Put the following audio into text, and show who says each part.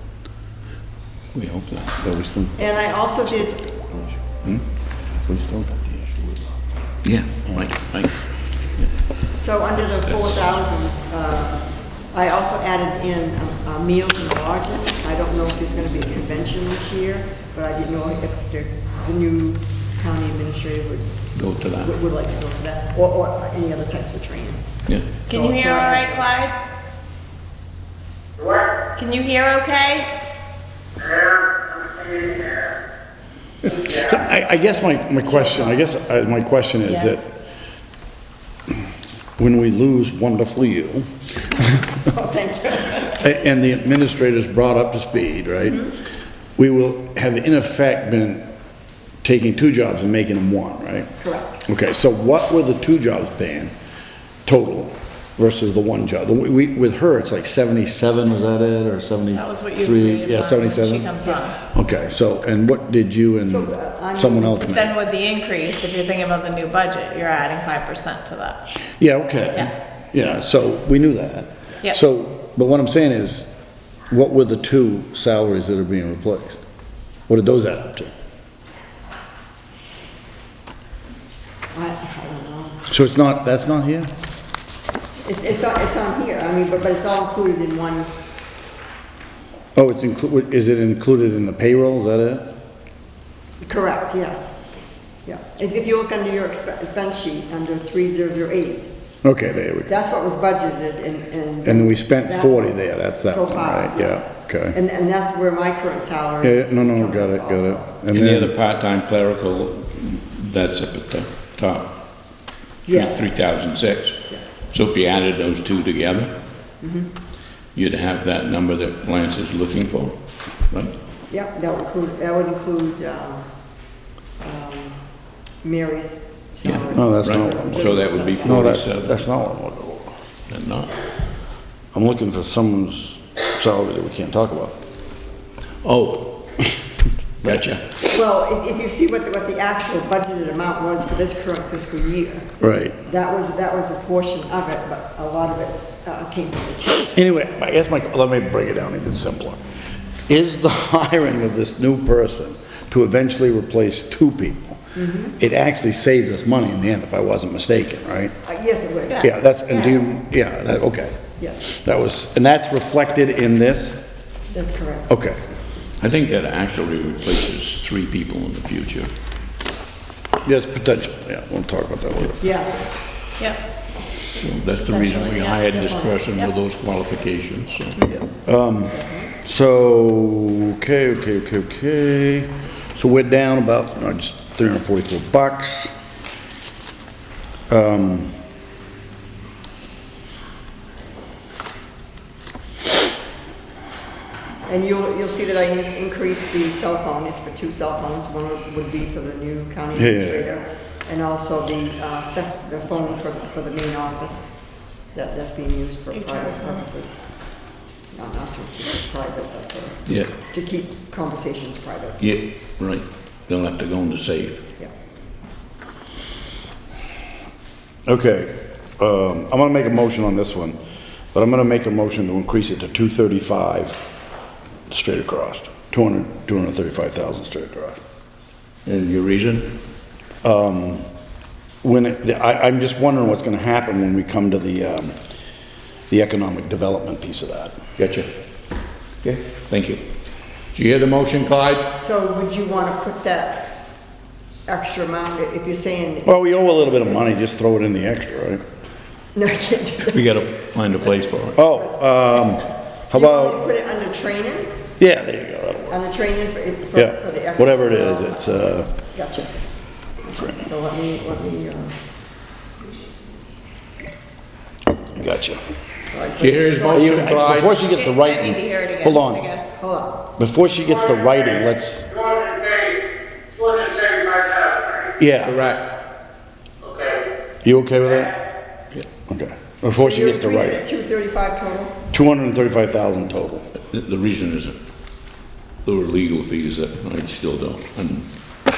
Speaker 1: We hope that, but we still,
Speaker 2: And I also did,
Speaker 1: we still got the issue with.
Speaker 3: Yeah. Mike, Mike,
Speaker 2: so under the four thousands, uh, I also added in uh, uh, meals and lodging. I don't know if there's gonna be a convention this year, but I didn't know if the, the new county administrator would,
Speaker 1: Go to that.
Speaker 2: would- would like to go for that, or, or any other types of training.
Speaker 1: Yeah.
Speaker 4: Can you
Speaker 2: So-
Speaker 4: hear
Speaker 2: so
Speaker 4: all
Speaker 2: I-
Speaker 4: right,
Speaker 5: uh,
Speaker 4: Clyde? What? Can you hear okay?
Speaker 5: So I, I guess my, my question, I guess uh, my question is
Speaker 4: Yeah.
Speaker 5: that when we lose wonderfully you,
Speaker 2: Oh, thank you.
Speaker 5: a- and the administrator's brought up to speed, right?
Speaker 2: Mm-hmm.
Speaker 5: We will have in effect been taking two jobs and making them one, right?
Speaker 2: Correct.
Speaker 5: Okay, so what were the two jobs paying total versus the one job? The- We, with her, it's like seventy-seven, is that it, or seventy-three?
Speaker 4: That was what you agreed upon
Speaker 5: Yeah,
Speaker 4: when she
Speaker 5: seventy-seven?
Speaker 4: comes on.
Speaker 5: Okay, so, and what did you and
Speaker 2: So, uh, I'm-
Speaker 5: someone else make?
Speaker 4: Then with the increase, if you're thinking about the new budget, you're adding five percent to that.
Speaker 5: Yeah, okay. Yeah, so we knew that.
Speaker 4: Yeah.
Speaker 5: So, but what I'm saying is, what were the two salaries that are being replaced? What did those add up to?
Speaker 2: I, I don't know.
Speaker 5: So it's not, that's not here?
Speaker 2: It's, it's, on- it's on here, I mean, but, but it's all included in one,
Speaker 5: Oh, it's inclu, is it included in the payroll, is that it?
Speaker 2: correct, yes. Yeah, if, if you look under your expe- expense sheet, under three zero zero eight,
Speaker 5: Okay, there we go.
Speaker 2: that's what was budgeted and, and.
Speaker 5: And we spent
Speaker 2: that's-
Speaker 5: 40 there, that's that
Speaker 2: So
Speaker 5: one,
Speaker 2: far,
Speaker 5: right? Yeah,
Speaker 2: yes.
Speaker 5: okay.
Speaker 2: And, and that's where my current salary
Speaker 5: Yeah,
Speaker 2: is.
Speaker 5: no,
Speaker 2: is
Speaker 5: no,
Speaker 2: coming
Speaker 5: got it,
Speaker 2: from
Speaker 5: got it.
Speaker 2: also.
Speaker 5: And
Speaker 1: Any
Speaker 5: then,
Speaker 1: other part-time clerical, that's up at the top. Three
Speaker 2: Yes,
Speaker 1: thousand six. So if you added those two together,
Speaker 4: Mm-hmm.
Speaker 1: you'd have that number that Lance is looking for, right?
Speaker 2: yep, that would include, that would include, um, um, Mary's salary.
Speaker 5: No, Oh, that's not-
Speaker 1: Right, so that would be
Speaker 5: no, that's,
Speaker 1: forty-seven,
Speaker 5: that's not what I'm looking for.
Speaker 1: and not,
Speaker 5: I'm looking for someone's salary that we can't talk about.
Speaker 1: oh, gotcha,
Speaker 2: Well, if, if you see what, the- what the actual budgeted amount was for this current fiscal year,
Speaker 5: Right.
Speaker 2: That was, that was a portion of it, but a lot of it uh, came from the TIF.
Speaker 5: Anyway, I guess my, let me break it down even simpler. Is the hiring of this new person to eventually replace two people,
Speaker 2: Mm-hmm.
Speaker 5: it actually saves us money in the end, if I wasn't mistaken, right?
Speaker 2: Uh, Yes, it would,
Speaker 5: Yeah, that's, and do you, yeah, that, okay.
Speaker 2: yes,
Speaker 5: That was, and that's reflected in this?
Speaker 2: that's correct.
Speaker 5: Okay.
Speaker 1: I think that actually replaces three people in the future.
Speaker 5: Yes, potential, yeah, we'll talk about that later.
Speaker 2: Yes,
Speaker 4: Yep.
Speaker 1: So that's the reason we
Speaker 4: Essentially, yeah,
Speaker 1: hired
Speaker 4: good
Speaker 1: this
Speaker 4: point.
Speaker 1: person with
Speaker 4: Yep. Mm-hmm.
Speaker 1: those qualifications, so.
Speaker 5: So, okay, okay, okay, okay. So we're down about, no, just 344 bucks. Um,
Speaker 2: and you'll, you'll see that I in- increased the cell phone, it's for two cell phones, one would be for the new county
Speaker 5: Yeah, yeah,
Speaker 2: administrator, and also the, uh, sep- the phone for, the- for the main office, that, that's being used for private purposes. Not necessarily private, but for,
Speaker 1: Yeah,
Speaker 2: to keep conversations private,
Speaker 1: yeah, right, they'll have to go into save.
Speaker 2: yeah.
Speaker 5: Okay, um, I'm gonna make a motion on this one, but I'm gonna make a motion to increase it to two thirty-five straight across, two hundred, two hundred thirty-five thousand straight across.
Speaker 1: And your reason?
Speaker 5: When, it- I, I'm just wondering what's gonna happen when we come to the, um, the economic development piece of that.
Speaker 1: Gotcha. Okay, thank you. Do you hear the motion, Clyde?
Speaker 2: So would you wanna put that extra amount, if you're saying
Speaker 5: Well, we owe a little bit of money, just throw it in the extra, right?
Speaker 2: No, I can't do that.
Speaker 1: We gotta find a place for it.
Speaker 5: Oh, um, how
Speaker 2: Do you want me to
Speaker 5: about,
Speaker 2: put it under training,
Speaker 5: yeah, there you go, that'll work.
Speaker 2: under training for, for- for the.
Speaker 5: Yeah, whatever it is, it's, uh,
Speaker 2: Gotcha. So let me, let me, uh.
Speaker 5: gotcha.
Speaker 2: all right, so-
Speaker 1: You hear his
Speaker 2: so-
Speaker 1: motion?
Speaker 5: You- Before she gets the
Speaker 4: Okay, I need to
Speaker 5: writing,
Speaker 4: hear it again,
Speaker 5: hold
Speaker 4: I
Speaker 5: on,
Speaker 4: guess.
Speaker 2: Hold on,
Speaker 5: before she gets the writing, let's,
Speaker 6: Two hundred and thirty, two hundred and thirty-five thousand, right?
Speaker 5: yeah.
Speaker 1: Correct.
Speaker 6: Okay.
Speaker 5: You okay with that? Okay.
Speaker 2: so
Speaker 5: Before she
Speaker 2: you're
Speaker 5: gets to
Speaker 2: increasing it
Speaker 5: write,
Speaker 2: two thirty-five total?
Speaker 5: two hundred and thirty-five thousand total.
Speaker 1: The the reason is that there were legal fees that I still don't, and